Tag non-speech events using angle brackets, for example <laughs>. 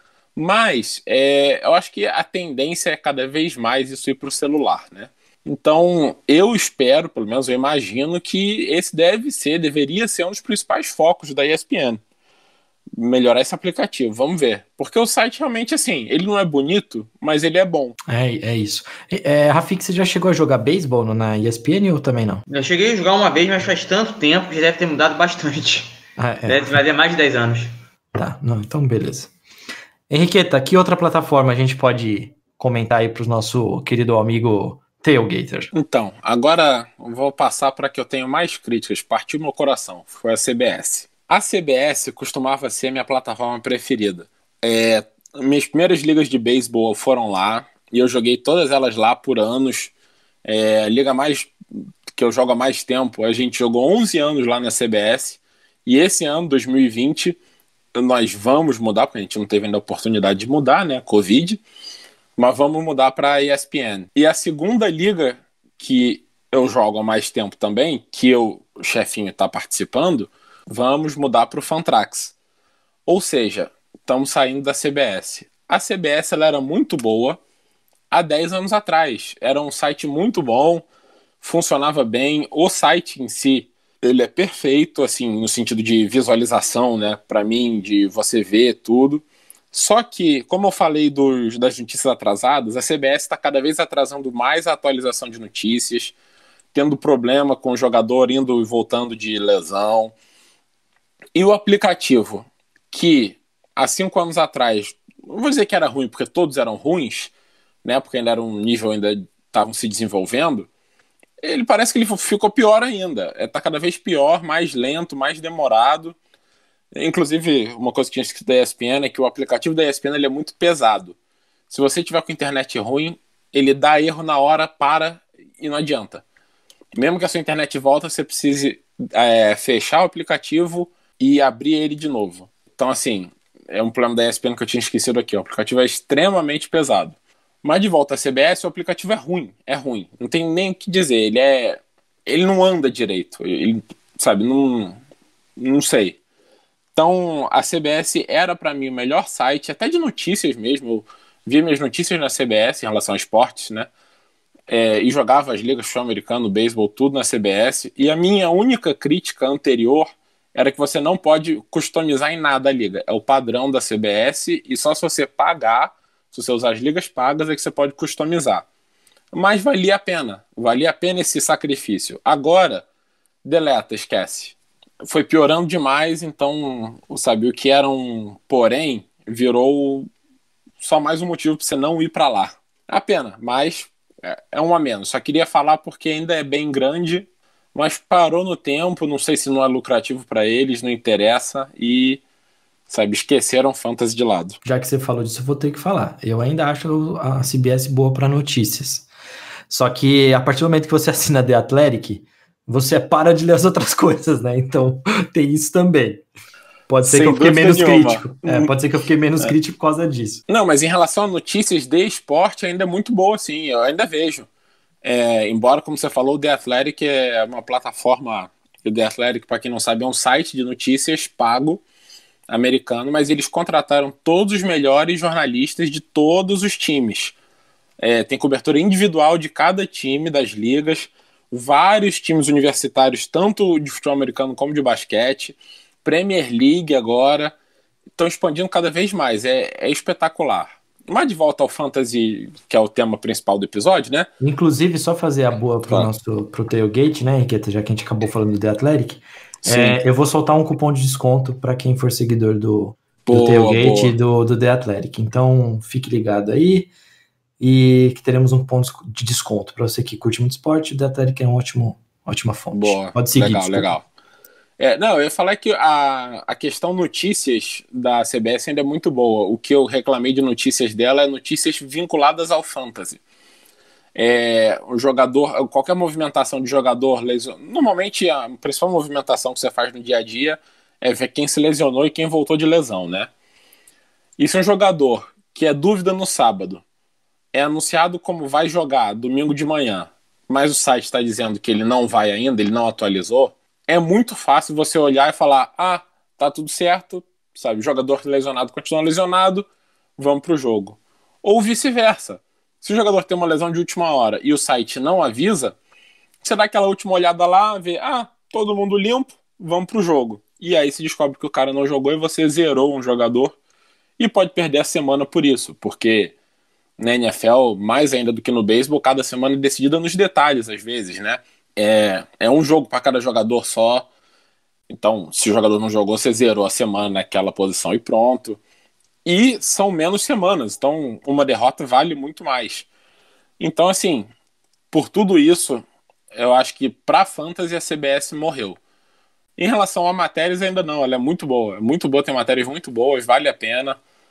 Mas é, eu acho que a tendência é cada vez mais isso ir para o celular, né? Então, eu espero, pelo menos eu imagino, que esse deve ser, deveria ser um dos principais focos da ESPN melhorar esse aplicativo. Vamos ver. Porque o site realmente, assim, ele não é bonito, mas ele é bom. É, é isso. É, Rafik, você já chegou a jogar beisebol na ESPN ou também não? Eu cheguei a jogar uma vez, mas faz tanto tempo que já deve ter mudado bastante. Ah, é. Deve fazer mais de 10 anos. Tá, não, então beleza. Henriqueta, que outra plataforma a gente pode comentar aí para o nosso querido amigo Tailgater? Então, agora vou passar para que eu tenho mais críticas. Partiu meu coração. Foi a CBS. A CBS costumava ser minha plataforma preferida. É, minhas primeiras ligas de beisebol foram lá e eu joguei todas elas lá por anos. É, liga mais que eu jogo há mais tempo, a gente jogou 11 anos lá na CBS e esse ano, 2020, nós vamos mudar, porque a gente não teve ainda a oportunidade de mudar, né? Covid, mas vamos mudar para ESPN. E a segunda liga que eu jogo há mais tempo também, que eu, o chefinho está participando, vamos mudar para o Fantrax. Ou seja, estamos saindo da CBS. A CBS ela era muito boa há 10 anos atrás. Era um site muito bom, funcionava bem. O site em si, ele é perfeito, assim, no sentido de visualização, né? Para mim, de você ver tudo. Só que, como eu falei dos, das notícias atrasadas, a CBS está cada vez atrasando mais a atualização de notícias, tendo problema com o jogador indo e voltando de lesão. E o aplicativo, que há cinco anos atrás, não vou dizer que era ruim, porque todos eram ruins, né? Porque ainda era um nível, ainda estavam se desenvolvendo. Ele parece que ele ficou pior ainda. Está é, cada vez pior, mais lento, mais demorado. Inclusive, uma coisa que tinha escrito da ESPN é que o aplicativo da ESPN ele é muito pesado. Se você tiver com internet ruim, ele dá erro na hora, para e não adianta. Mesmo que a sua internet volta, você precise é, fechar o aplicativo, e abrir ele de novo. Então, assim, é um problema da ESPN que eu tinha esquecido aqui. O aplicativo é extremamente pesado. Mas de volta à CBS, o aplicativo é ruim. É ruim. Não tem nem o que dizer. Ele é. Ele não anda direito. Ele, sabe, não. Não sei. Então, a CBS era para mim o melhor site, até de notícias mesmo. Eu via minhas notícias na CBS em relação a esportes, né? É, e jogava as ligas futebol americano, beisebol, tudo na CBS. E a minha única crítica anterior era que você não pode customizar em nada a liga. É o padrão da CBS e só se você pagar, se você usar as ligas pagas, é que você pode customizar. mas valia a pena. Valia a pena esse sacrifício. Agora, deleta, esquece. Foi piorando demais, então, sabe, o que era um porém virou só mais um motivo para você não ir para lá. É a pena, mas é, é um a menos. Só queria falar porque ainda é bem grande, mas parou no tempo. Não sei se não é lucrativo para eles, não interessa e sabe, esqueceram fantasy de lado. Já que você falou disso, eu vou ter que falar. Eu ainda acho a CBS boa para notícias. Só que a partir do momento que você assina The Athletic, você para de ler as outras <laughs> coisas, né? Então tem isso também. Pode ser Sem que eu fiquei menos nenhuma. crítico. É, pode ser que eu fiquei menos é. crítico por causa disso. Não, mas em relação a notícias de esporte, ainda é muito boa, sim. Eu ainda vejo. É, embora, como você falou, o The Athletic é uma plataforma. O The Athletic, para quem não sabe, é um site de notícias pago americano, mas eles contrataram todos os melhores jornalistas de todos os times. É, tem cobertura individual de cada time das ligas, vários times universitários, tanto de futebol americano como de basquete, Premier League agora, estão expandindo cada vez mais, é, é espetacular. Mas de volta ao fantasy, que é o tema principal do episódio, né? Inclusive, só fazer a boa pro claro. nosso pro tailgate, né, Henriqueta, já que a gente acabou falando do The Athletic. É, eu vou soltar um cupom de desconto para quem for seguidor do, do boa, tailgate e do, do The Athletic. Então, fique ligado aí e que teremos um cupom de desconto para você que curte muito esporte. O Athletic é uma ótimo, ótima fonte. Boa. Pode seguir. Legal, desculpa. legal. É, não, eu ia falar que a, a questão notícias da CBS ainda é muito boa. O que eu reclamei de notícias dela é notícias vinculadas ao fantasy. É, o jogador, qualquer movimentação de jogador, lesion... normalmente a principal movimentação que você faz no dia a dia é ver quem se lesionou e quem voltou de lesão, né? E se um jogador que é dúvida no sábado é anunciado como vai jogar domingo de manhã, mas o site está dizendo que ele não vai ainda, ele não atualizou, é muito fácil você olhar e falar: ah, tá tudo certo, sabe? O jogador lesionado continua lesionado, vamos pro jogo. Ou vice-versa. Se o jogador tem uma lesão de última hora e o site não avisa, você dá aquela última olhada lá, vê, ah, todo mundo limpo, vamos pro jogo. E aí se descobre que o cara não jogou e você zerou um jogador e pode perder a semana por isso, porque na NFL, mais ainda do que no beisebol, cada semana é decidida nos detalhes, às vezes, né? é, é um jogo para cada jogador só. Então, se o jogador não jogou, você zerou a semana naquela posição e pronto. E são menos semanas, então uma derrota vale muito mais. Então, assim, por tudo isso, eu acho que para fantasy a CBS morreu. Em relação a matérias, ainda não, ela é muito boa. É muito boa, tem matérias muito boas, vale a pena.